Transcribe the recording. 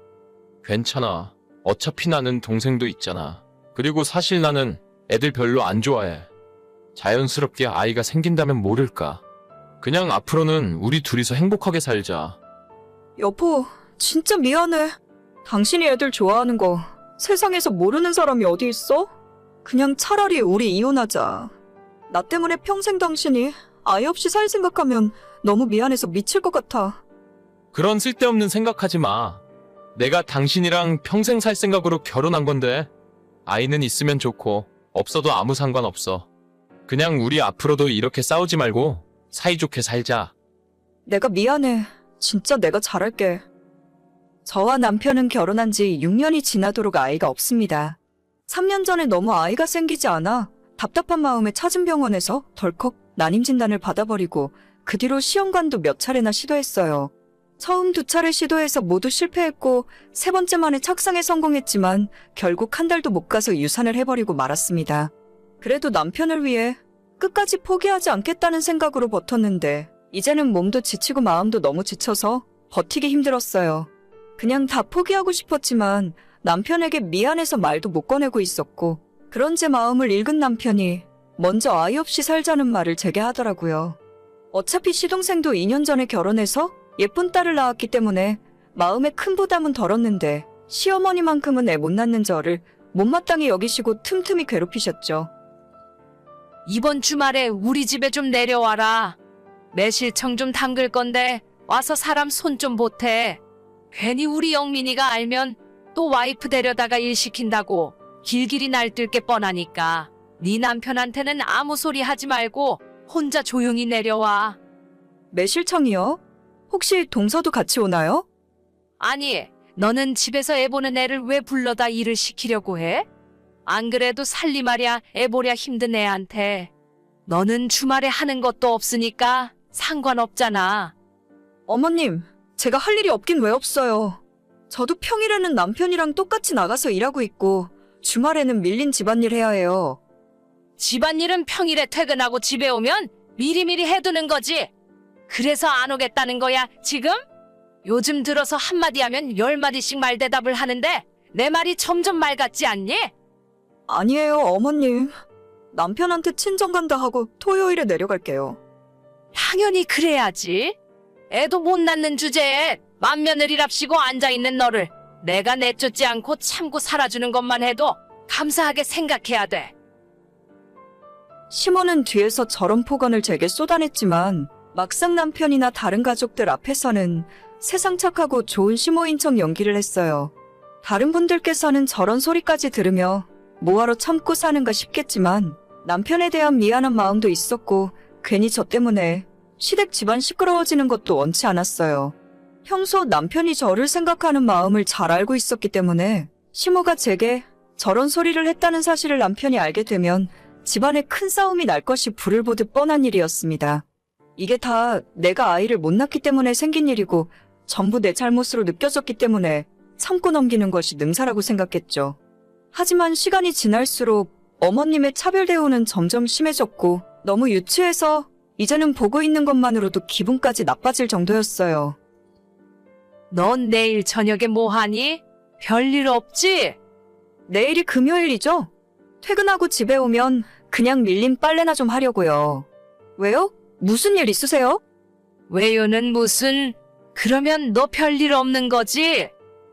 괜찮아. 어차피 나는 동생도 있잖아. 그리고 사실 나는 애들 별로 안 좋아해. 자연스럽게 아이가 생긴다면 모를까. 그냥 앞으로는 우리 둘이서 행복하게 살자. 여보, 진짜 미안해. 당신이 애들 좋아하는 거 세상에서 모르는 사람이 어디 있어? 그냥 차라리 우리 이혼하자. 나 때문에 평생 당신이 아이 없이 살 생각하면 너무 미안해서 미칠 것 같아. 그런 쓸데없는 생각하지 마. 내가 당신이랑 평생 살 생각으로 결혼한 건데, 아이는 있으면 좋고, 없어도 아무 상관없어. 그냥 우리 앞으로도 이렇게 싸우지 말고, 사이좋게 살자. 내가 미안해. 진짜 내가 잘할게. 저와 남편은 결혼한 지 6년이 지나도록 아이가 없습니다. 3년 전에 너무 아이가 생기지 않아 답답한 마음에 찾은 병원에서 덜컥 난임 진단을 받아버리고 그 뒤로 시험관도 몇 차례나 시도했어요. 처음 두 차례 시도해서 모두 실패했고 세 번째 만에 착상에 성공했지만 결국 한 달도 못 가서 유산을 해버리고 말았습니다. 그래도 남편을 위해 끝까지 포기하지 않겠다는 생각으로 버텼는데 이제는 몸도 지치고 마음도 너무 지쳐서 버티기 힘들었어요. 그냥 다 포기하고 싶었지만 남편에게 미안해서 말도 못 꺼내고 있었고 그런 제 마음을 읽은 남편이 먼저 아이 없이 살자는 말을 제게 하더라고요. 어차피 시동생도 2년 전에 결혼해서 예쁜 딸을 낳았기 때문에 마음에 큰 부담은 덜었는데 시어머니만큼은 애 못 낳는 저를 못마땅히 여기시고 틈틈이 괴롭히셨죠. 이번 주말에 우리 집에 좀 내려와라. 매실청 좀 담글 건데 와서 사람 손 좀 보태. 괜히 우리 영민이가 알면 또 와이프 데려다가 일 시킨다고 길길이 날뛸 게 뻔하니까 네 남편한테는 아무 소리 하지 말고 혼자 조용히 내려와. 매실청이요? 혹시 동서도 같이 오나요? 아니, 너는 집에서 애 보는 애를 왜 불러다 일을 시키려고 해? 안 그래도 살림하랴 애 보랴 힘든 애한테. 너는 주말에 하는 것도 없으니까 상관없잖아. 어머님, 제가 할 일이 없긴 왜 없어요. 저도 평일에는 남편이랑 똑같이 나가서 일하고 있고, 주말에는 밀린 집안일 해야 해요. 집안일은 평일에 퇴근하고 집에 오면 미리미리 해두는 거지. 그래서 안 오겠다는 거야, 지금? 요즘 들어서 한마디 하면 열마디씩 말대답을 하는데 내 말이 점점 말 같지 않니? 아니에요, 어머님. 남편한테 친정 간다 하고 토요일에 내려갈게요. 당연히 그래야지. 애도 못 낳는 주제에 맏며느리랍시고 앉아있는 너를 내가 내쫓지 않고 참고 살아주는 것만 해도 감사하게 생각해야 돼. 시모는 뒤에서 저런 폭언을 제게 쏟아냈지만, 막상 남편이나 다른 가족들 앞에서는 세상 착하고 좋은 시모인 척 연기를 했어요. 다른 분들께서는 저런 소리까지 들으며 뭐하러 참고 사는가 싶겠지만, 남편에 대한 미안한 마음도 있었고, 괜히 저 때문에 시댁 집안 시끄러워지는 것도 원치 않았어요. 평소 남편이 저를 생각하는 마음을 잘 알고 있었기 때문에 시모가 제게 저런 소리를 했다는 사실을 남편이 알게 되면 집안에 큰 싸움이 날 것이 불을 보듯 뻔한 일이었습니다. 이게 다 내가 아이를 못 낳기 때문에 생긴 일이고 전부 내 잘못으로 느껴졌기 때문에 참고 넘기는 것이 능사라고 생각했죠. 하지만 시간이 지날수록 어머님의 차별 대우는 점점 심해졌고 너무 유치해서 이제는 보고 있는 것만으로도 기분까지 나빠질 정도였어요. 넌 내일 저녁에 뭐 하니? 별일 없지? 내일이 금요일이죠? 퇴근하고 집에 오면 그냥 밀린 빨래나 좀 하려고요. 왜요? 무슨 일 있으세요? 외요는 무슨? 그러면 너 별일 없는 거지?